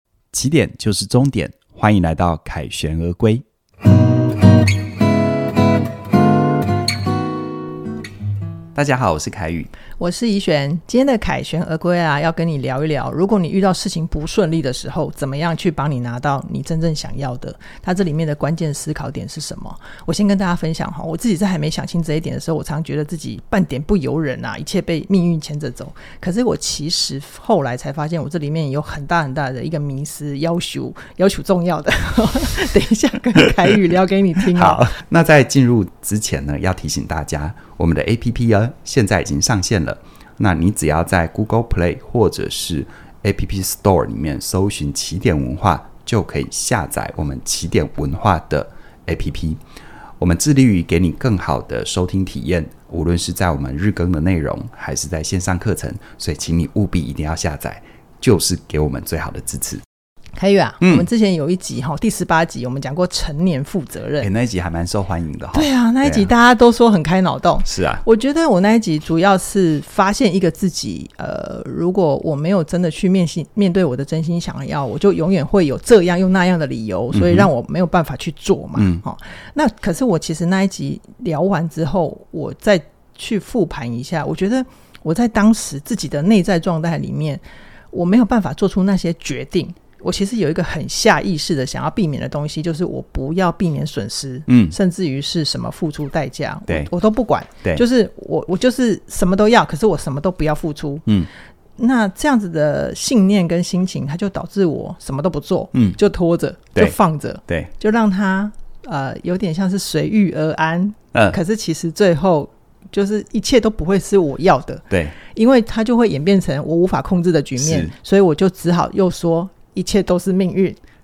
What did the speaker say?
起点就是终点，欢迎来到凯旋而归。大家好，我是凯宇。我是怡璇，今天的凯旋而归啊，要跟你聊一聊，如果你遇到事情不顺利的时候，怎么样去帮你拿到你真正想要的？它这里面的关键思考点是什么？我先跟大家分享哈，我自己在还没想清这一点的时候，我常觉得自己半点不由人啊，一切被命运牵着走。可是我其实后来才发现，我这里面有很大很大的一个迷思，要求要求重要的。 等一下跟凯宇聊给你听啊。好，那在进入之前呢，要提醒大家，我们的 APP 呢哦现在已经上线了。那你只要在 Google Play 或者是 App Store 里面搜寻“起点文化”，就可以下载我们起点文化的 APP。我们致力于给你更好的收听体验，无论是在我们日更的内容，还是在线上课程，所以请你务必一定要下载，就是给我们最好的支持。凯宇啊，嗯我们之前有一集哈，第十八集我们讲过成年负责任诶，。那一集还蛮受欢迎的哈。对啊，那一哎对集啊大家都说很开脑洞。是啊，我觉得我那一集主要是发现一个自己，呃，如果我没有真的去面心面对我的真心想要，我就永远会有这样又那样的理由，所以让我没有办法去做嘛。嗯哦，那可是我其实那一集聊完之后，我再去复盘一下，我觉得我在当时自己的内在状态里面，我没有办法做出那些决定。我其实有一个很下意识的想要避免的东西，就是我不要避免损失，嗯，甚至于是什么付出代价，对我我都不管，对，就是我我就是什么都要，可是我什么都不要付出。嗯，那这样子的信念跟心情，它就导致我什么都不做，嗯，就拖着，对就放着，对，就让它呃有点像是随遇而安。嗯、可是其实最后就是一切都不会是我要的，对，因为它就会演变成我无法控制的局面是，所以我就只好又说一切都是命运。